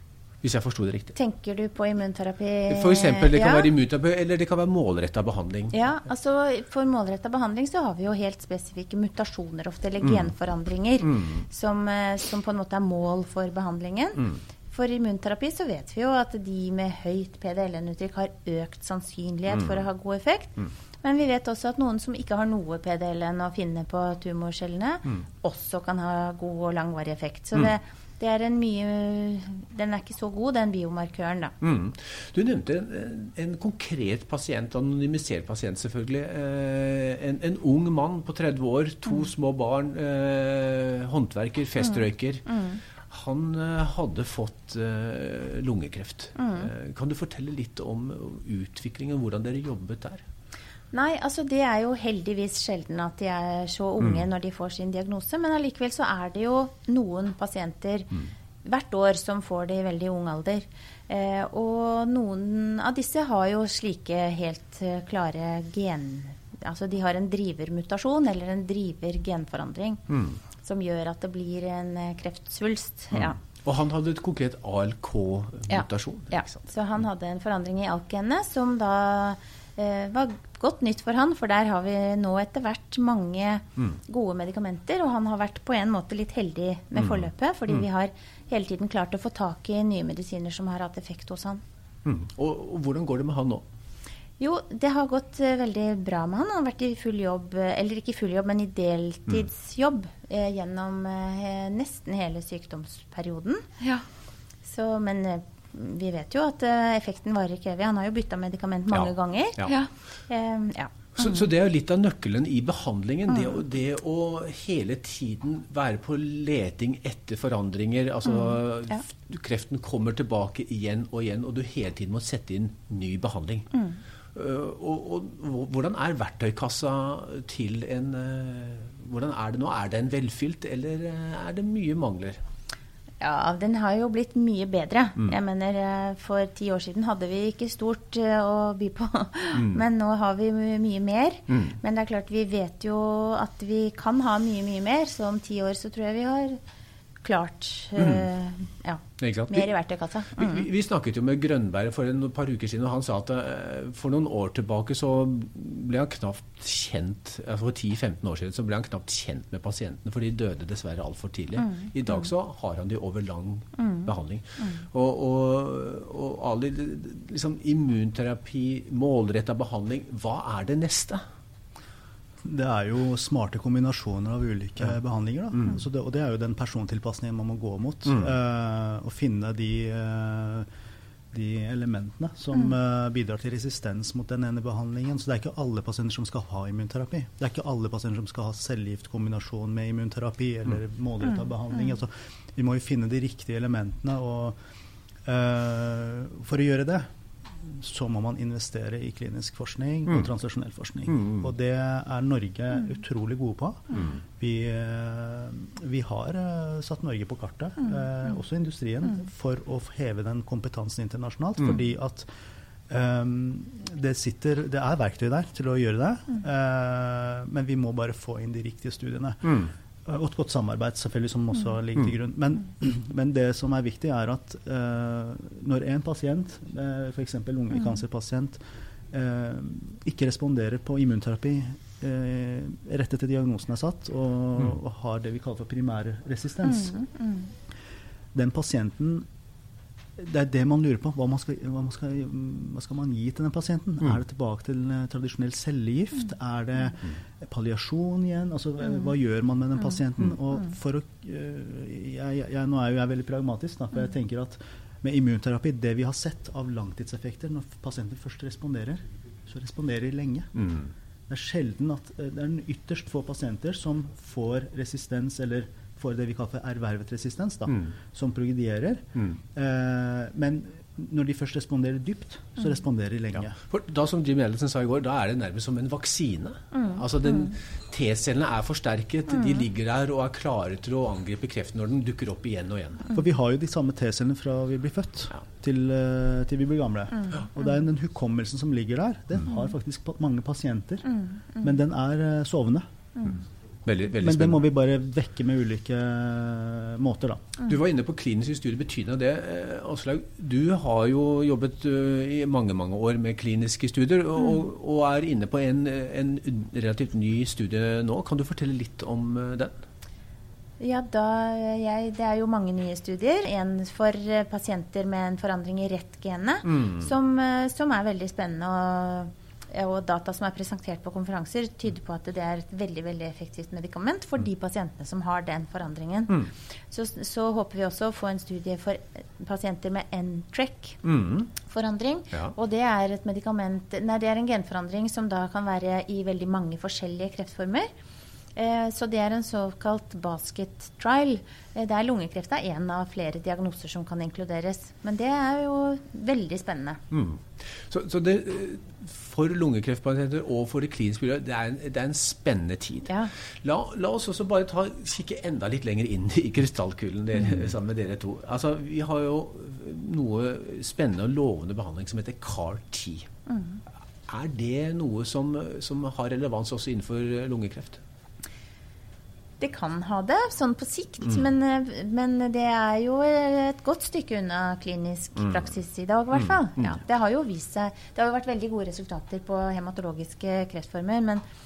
Hvis jeg forsto det riktig. Tenker du på immunterapi? For eksempel, det kan Ja. være immunterapi, eller det kan være målretta behandling. Ja, altså For målretta behandling så har vi jo helt spesifikke mutasjoner ofte, Mm. eller genforandringer, som, eh, som på en måte er mål for behandlingen. Mm. For immunterapi så vet vi jo at de med høyt PDL-N-uttrykk har økt sannsynlighet for å ha god effekt. Men vi vet også at noen som ikke har noe PDL-N å finne på tumorcellene, også kan ha god og langvarig effekt. Så det, det er en mye Den er ikke så god, den biomarkøren, da. Mm. Du nevnte en, en konkret pasient, anonymisert pasient selvfølgelig. Eh, en, en ung mann på 30 år, to små barn, eh, håndverker, festrøyker. Han eh, hadde fått eh, lungekreft. Eh, kan du fortelle litt om utviklingen, hvordan dere jobbet der? Nei, altså det er jo heldigvis sjelden at de er så unge når de får sin diagnose. Men allikevel så er det jo noen pasienter hvert år som får det i veldig ung alder. Eh, og noen av disse har jo slike helt eh, klare gen... Altså de har en drivermutasjon eller en driver-genforandring som gjør at det blir en eh, kreftsvulst. Ja. Og han hadde et konkret ALK-mutasjon. Ja, sant? så han hadde en forandring i ALK-genet som da var godt nytt for han, for der har vi nå etter hvert mange gode medikamenter, og han har vært på en måte litt heldig med forløpet, fordi vi har hele tiden klart å få tak i nye medisiner som har hatt effekt hos han. Mm. Og, og hvordan går det med han nå? Jo, det har gått uh, veldig bra med han. Han har vært i full jobb, eh, eller ikke full jobb, men i deltidsjobb eh, gjennom eh, nesten hele sykdomsperioden. Ja. Så, men eh, vi vet jo at eh, effekten varer ikke evig. Han har jo bytta medikament mange Ja. ganger. Ja. ja. Eh, ja. Så, så det er jo litt av nøkkelen i behandlingen. Det, å, det å hele tiden være på leting etter forandringer. Altså Ja. kreften kommer tilbake igjen og igjen, og du hele tiden må sette inn ny behandling. Uh, og, og hvordan er verktøykassa til en uh, Hvordan er det nå? Er den velfylt, eller er det mye mangler? Ja, den har jo blitt mye bedre. Jeg mener, eh, For ti år siden hadde vi ikke stort eh, å by på, men nå har vi mye mer. Men det er klart, vi vet jo at vi kan ha mye, mye mer, så om ti år så tror jeg vi har klart eh, ja, mer i verktøykassa. Vi, vi, vi snakket jo med Grønberg for en par uker siden, og han sa at eh, for noen år tilbake så ble han knapt kjent altså For 10-15 år siden så ble han knapt kjent med pasientene, for de døde dessverre altfor tidlig. I dag så har han de over lang behandling. Og, og, og Ali, liksom immunterapi, målretta behandling, hva er det neste? Det er jo smarte kombinasjoner av ulike behandlinger. Da. Altså det, og det er jo den persontilpasningen man må gå mot. eh, og finne de, uh, de elementene som eh, bidrar til resistens mot den ene behandlingen. Så det er ikke alle pasienter som skal ha immunterapi. Det er ikke alle pasienter som skal ha cellegiftkombinasjon med immunterapi eller målretta behandling. Altså, vi må jo finne de riktige elementene. og eh, for å gjøre det så må man investere i klinisk forskning og translasjonell forskning. Og det er Norge utrolig gode på. Vi, eh, vi har eh, satt Norge på kartet, eh, også industrien, for å heve den kompetansen internasjonalt. Fordi at Um, det, sitter, det er verktøy der til å gjøre det, eh, men vi må bare få inn de riktige studiene. Mm. Og et godt samarbeid selvfølgelig som også ligger til grunn. Men, men det som er viktig, er at uh, når en pasient, uh, f.eks. lungekancerpasient, uh, ikke responderer på immunterapi uh, rett etter diagnosen er satt, og, og har det vi kaller for primærresistens, den pasienten det er det man lurer på. Hva, man skal, hva, man skal, hva skal man gi til den pasienten? Er det tilbake til eh, tradisjonell cellegift? Er det palliasjon igjen? Altså, Hva gjør man med den pasienten? Og for å, øh, jeg, jeg, nå er jo jeg veldig pragmatisk, da, for jeg tenker at med immunterapi, det vi har sett av langtidseffekter når pasienter først responderer, så responderer de lenge. Mm. Det er sjelden at eh, det er en ytterst få pasienter som får resistens eller får det vi kaller for ervervet resistens, da, Mm. som progredierer. Mm. Eh, men når de først responderer dypt, så responderer de lenge. Ja. For da, som Jim Ellison sa i går, da er det nærmest som en vaksine. Altså den T-cellene er forsterket, de ligger der og er klare til å angripe kreften når den dukker opp igjen og igjen. For vi har jo de samme T-cellene fra vi blir født Ja. til, eh, til vi blir gamle. Og det er den hukommelsen som ligger der, den har faktisk mange pasienter. Men den er sovende. sovende. Veldig, veldig Men det må vi bare vekke med ulike måter, da. Du var inne på kliniske studier. Betyr det. Eh, Aslaug, du har jo jobbet eh, i mange mange år med kliniske studier, og, og er inne på en, en relativt ny studie nå. Kan du fortelle litt om eh, den? Ja, da jeg, Det er jo mange nye studier. En for pasienter med en forandring i rett-genet, som, eh, som er veldig spennende. Og, og data som er presentert på konferanser, tyder på at det er et veldig veldig effektivt medikament for de pasientene som har den forandringen. Så, så håper vi også å få en studie for eh, pasienter med N-track-forandring. Ja. Og det er et Nei, det er en genforandring som da kan være i veldig mange forskjellige kreftformer. Eh, Så det er en såkalt basket trial. Eh, Der lungekreft er en av flere diagnoser som kan inkluderes. Men det er jo veldig spennende. Mm. Så, så det, eh, for lungekreftpasienter og for det kliniske miljøet, det er en, det er en spennende tid. Ja. La, la oss også bare ta, kikke enda litt lenger inn i krystallkulen dere, sammen med dere to. Altså, vi har jo noe spennende og lovende behandling som heter CAR-T. Er det noe som, som har relevans også innenfor lungekreft? Det kan ha det, sånn på sikt, men, eh, men det er jo et godt stykke unna klinisk praksis i dag, i hvert fall. Ja, det har jo vist seg Det har jo vært veldig gode resultater på hematologiske kreftformer, men,